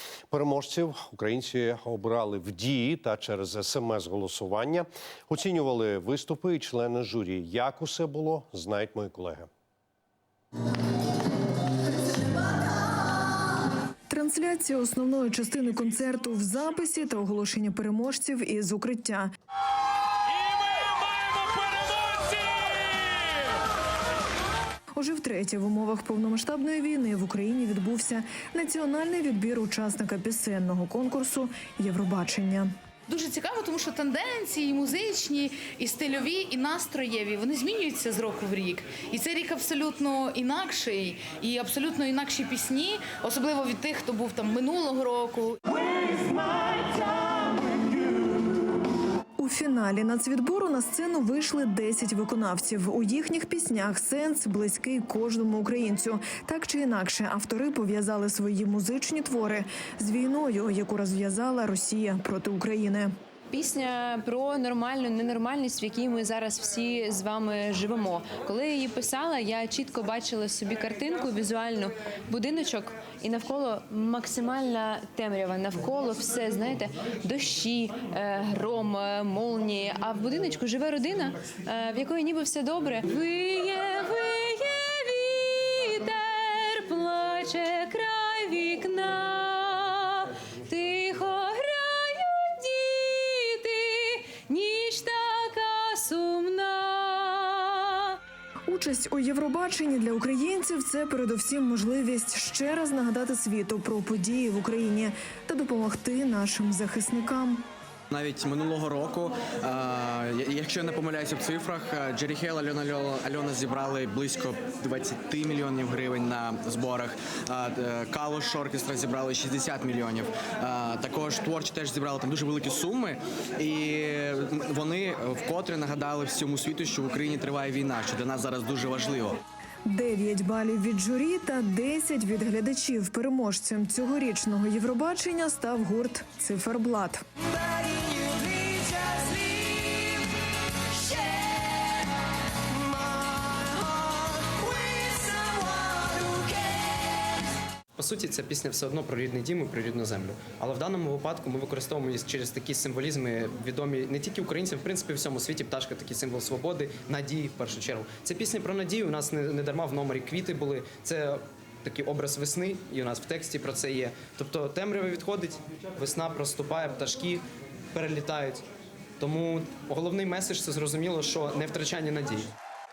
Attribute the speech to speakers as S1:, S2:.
S1: Переможців українці обирали в дії та через смс-голосування. Оцінювали виступи і члени журі. Як усе було, знають мої колеги.
S2: Трансляція основної частини концерту в записі та оголошення переможців із укриття. Уже втретє в умовах повномасштабної війни в Україні відбувся національний відбір учасника пісенного конкурсу Євробачення.
S3: Дуже цікаво, тому що тенденції і музичні, і стильові, і настроєві вони змінюються з року в рік. І цей рік абсолютно інакший, і абсолютно інакші пісні, особливо від тих, хто був там минулого року.
S2: У фіналі нацвідбору на сцену вийшли 10 виконавців. У їхніх піснях сенс близький кожному українцю. Так чи інакше, автори пов'язали свої музичні твори з війною, яку розв'язала Росія проти України.
S4: Пісня про нормальну ненормальність, в якій ми зараз всі з вами живемо. Коли я її писала, я чітко бачила собі картинку візуальну, будиночок, і навколо максимальна темрява. Навколо все, знаєте, дощі, е, гром, е, молнії. А в будиночку живе родина, е, в якої ніби все добре. Виє, виє вітер, плаче край
S2: Участь у Євробаченні для українців це передовсім можливість ще раз нагадати світу про події в Україні та допомогти нашим захисникам.
S5: Навіть минулого року, е, якщо я не помиляюся в цифрах, е, Джері Хейл, Альона Альона зібрали близько 20 мільйонів гривень на зборах. Е, Калош Оркестра зібрали 60 мільйонів. Також творчі теж зібрали там дуже великі суми, і вони вкотре нагадали всьому світу, що в Україні триває війна, що для нас зараз дуже важливо.
S2: 9 балів від журі та 10 від глядачів. Переможцем цьогорічного Євробачення став гурт Циферблат.
S6: По суті, ця пісня все одно про рідний дім і про рідну землю. Але в даному випадку ми використовуємо через такі символізми, відомі не тільки українцям, в принципі, в всьому світі пташка такий символ свободи, надії в першу чергу. Це пісня про надію. У нас не, не дарма в номері квіти були. Це такий образ весни, і у нас в тексті про це є. Тобто темрява відходить, весна проступає, пташки перелітають. Тому головний меседж це зрозуміло, що не втрачання надії.